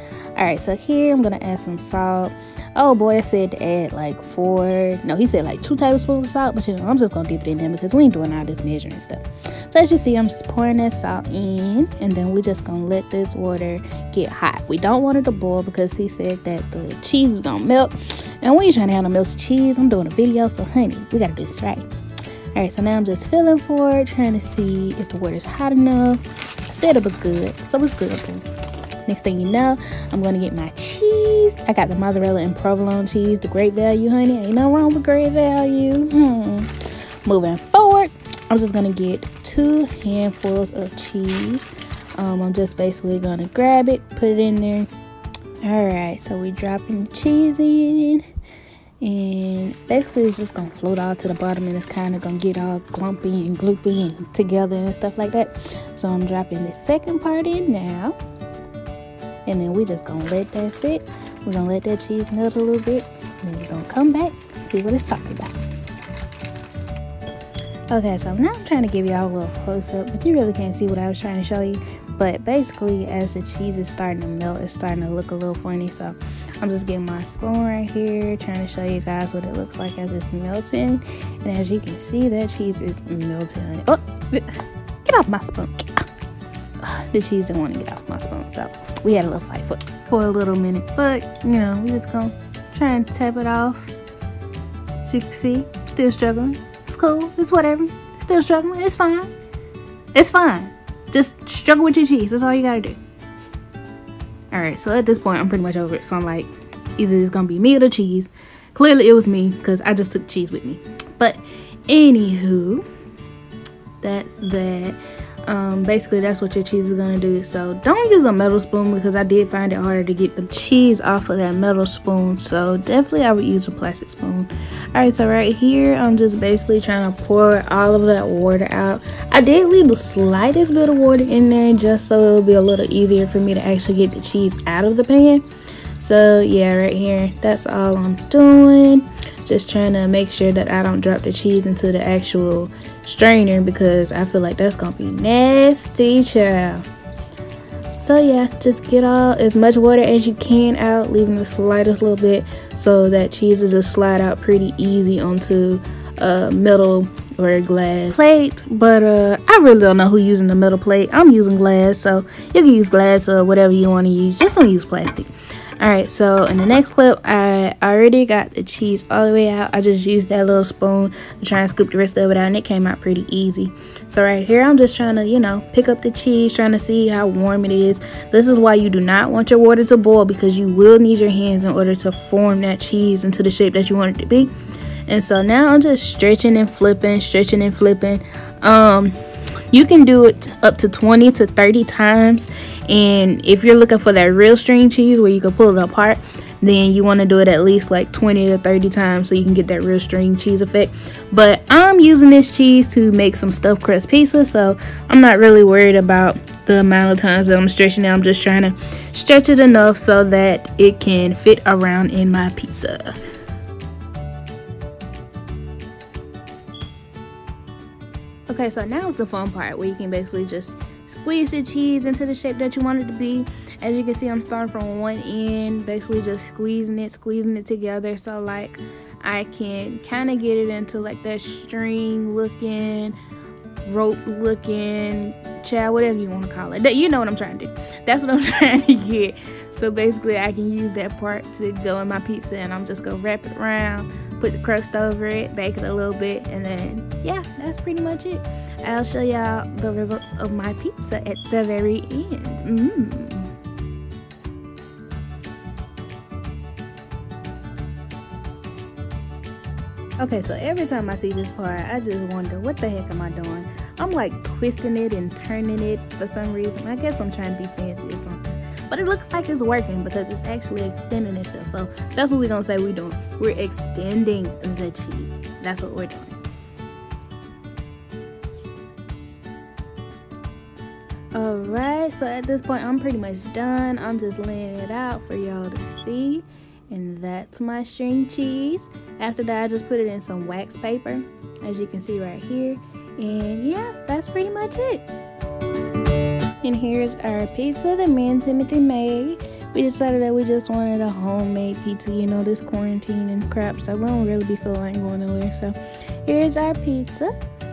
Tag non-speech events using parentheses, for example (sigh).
Alright, so here I'm gonna add some salt. Oh boy, I said to add like four, no, he said like two tablespoons of salt, but you know, I'm just gonna dip it in there because we ain't doing all this measuring stuff. So as you see, I'm just pouring that salt in, and then we're just gonna let this water get hot. We don't want it to boil because he said that the cheese is gonna melt and you're trying to have melted cheese, I'm doing a video, so honey, we gotta do this right. Alright, so now I'm just feeling for it, trying to see if the water's hot enough. I said it was good, so it's good. Next thing you know, I'm gonna get my cheese. I got the mozzarella and provolone cheese, the great value, honey. Ain't no wrong with great value. Hmm. Moving forward, I'm just gonna get two handfuls of cheese. Um, I'm just basically gonna grab it, put it in there. All right, so we're dropping the cheese in and basically it's just gonna float all to the bottom and it's kind of gonna get all clumpy and gloopy and together and stuff like that. So i'm dropping the second part in now and then we just gonna let that sit. We're gonna let that cheese melt a little bit and then we're gonna come back see what it's talking about okay so now i'm trying to give y'all a little close-up but you really can't see what i was trying to show you but basically as the cheese is starting to melt it's starting to look a little funny so I'm just getting my spoon right here, trying to show you guys what it looks like as it's melting. And as you can see, that cheese is melting. Oh, get off my spoon. The cheese didn't want to get off my spoon, so we had a little fight for, for a little minute. But, you know, we just gonna try and tap it off. As you can see, still struggling. Cool, it's whatever. Still struggling, it's fine. It's fine. Just struggle with your cheese, that's all you gotta do. Alright, so at this point, I'm pretty much over it. So I'm like, either it's gonna be me or the cheese. Clearly, it was me because I just took cheese with me. But, anywho, that's that um, basically that's what your cheese is gonna do. So don't use a metal spoon because I did find it harder to get the cheese off of that metal spoon. So definitely I would use a plastic spoon. All right so right here I'm just basically trying to pour all of that water out. I did leave the slightest bit of water in there just so it'll be a little easier for me to actually get the cheese out of the pan. So yeah right here that's all I'm doing just trying to make sure that I don't drop the cheese into the actual strainer because I feel like that's gonna be nasty child. So yeah just get all as much water as you can out leaving the slightest little bit so that cheese will just slide out pretty easy onto a metal or glass. Plate but uh i really don't know who using the metal plate. I'm using glass so you can use glass or whatever you want to use. Just don't use plastic Alright, so in the next clip, I already got the cheese all the way out. I just used that little spoon to try and scoop the rest of it out, and it came out pretty easy. So right here, I'm just trying to, you know, pick up the cheese, trying to see how warm it is. This is why you do not want your water to boil, because you will need your hands in order to form that cheese into the shape that you want it to be. And so now I'm just stretching and flipping, stretching and flipping. Um, you can do it up to 20 to 30 times and if you're looking for that real string cheese where you can pull it apart then you want to do it at least like 20 to 30 times so you can get that real string cheese effect. But i'm using this cheese to make some stuffed crust pizza so i'm not really worried about the amount of times that i'm stretching it. I'm just trying to stretch it enough so that it can fit around in my pizza Okay, so now is the fun part where you can basically just squeeze the cheese into the shape that you want it to be. As you can see, I'm starting from one end, basically just squeezing it, squeezing it together. So like I can kind of get it into like that string looking, rope looking, child, whatever you want to call it. You know what I'm trying to do. That's what I'm (laughs) trying to get. So basically I can use that part to go in my pizza and I'm just gonna wrap it around, put the crust over it, bake it a little bit, and then yeah, that's pretty much it. I'll show y'all the results of my pizza at the very end. Mm. Okay, so every time I see this part, I just wonder what the heck am I doing? I'm like twisting it and turning it for some reason. I guess I'm trying to be fancy or something but it looks like it's working because it's actually extending itself. So that's what we're gonna say we're doing. We're extending the cheese. That's what we're doing. All right so at this point i'm pretty much done. I'm just laying it out for y'all to see and that's my string cheese. After that I just put it in some wax paper as you can see right here. And yeah that's pretty much it and here's our pizza that me and Timothy made. We decided that we just wanted a homemade pizza you know this quarantine and crap so we don't really be feeling like going nowhere. So here's our pizza